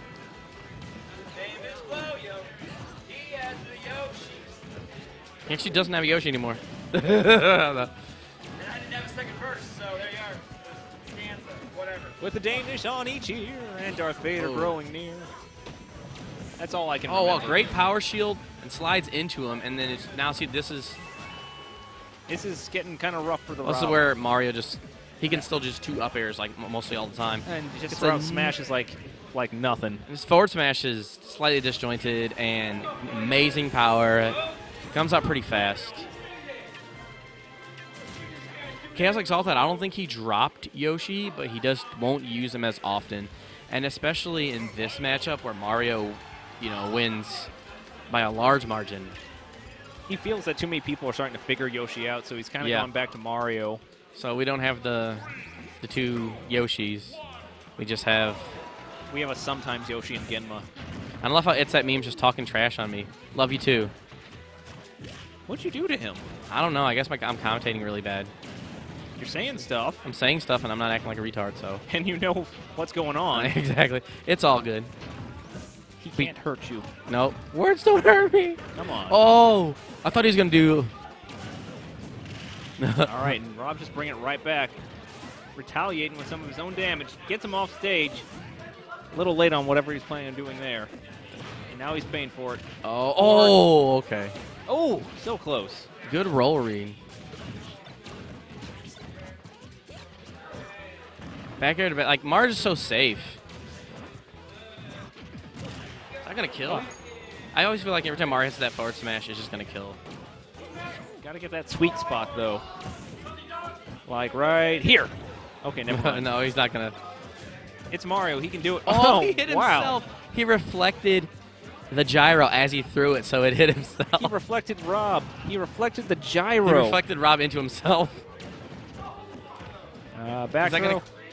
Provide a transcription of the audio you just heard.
He actually doesn't have a Yoshi anymore. And I didn't have a second verse, so there you are. Stanza, whatever. With the Danish on each ear and Darth Vader Oh. growing near. That's all I can oh, well, great power shield and slides into him, and then it's now see this is This is getting kind of rough for the this is where Mario just he can still just two up airs like mostly all the time. And just throw out smash is like like nothing. His forward smash is slightly disjointed and amazing power. Comes out pretty fast. Chaos Exalted, I don't think he dropped Yoshi, but he just won't use him as often. And especially in this matchup where Mario, you know, wins by a large margin. He feels that too many people are starting to figure Yoshi out, so he's kind of Yeah. gone back to Mario. So we don't have the the two Yoshis. We just have We have a sometimes Yoshi and Genma. I love how it's that meme just talking trash on me. Love you too. What'd you do to him? I don't know. I guess my, I'm commentating really bad. You're saying stuff, I'm saying stuff and I'm not acting like a retard, so. and you know what's going on. exactly. It's all good. He We- can't hurt you. Nope. Words don't hurt me. Come on. Oh, I thought he was gonna do. All right, and Rob just bringing it right back. Retaliating with some of his own damage. Gets him off stage. A little late on whatever he's planning on doing there. And now he's paying for it. Oh, oh, okay. Oh, so close. Good roll read. Back air to back. Like Mars is so safe. Is that gonna kill? I always feel like every time Mario hits that forward smash, it's just gonna kill. Got to get that sweet spot, though. Like right here. Okay, never mind. no, he's not gonna. It's Mario. He can do it. Oh, he hit wow. himself. He reflected the gyro as he threw it, so it hit himself. He reflected Rob. He reflected the gyro. He reflected Rob into himself. uh, back Is row.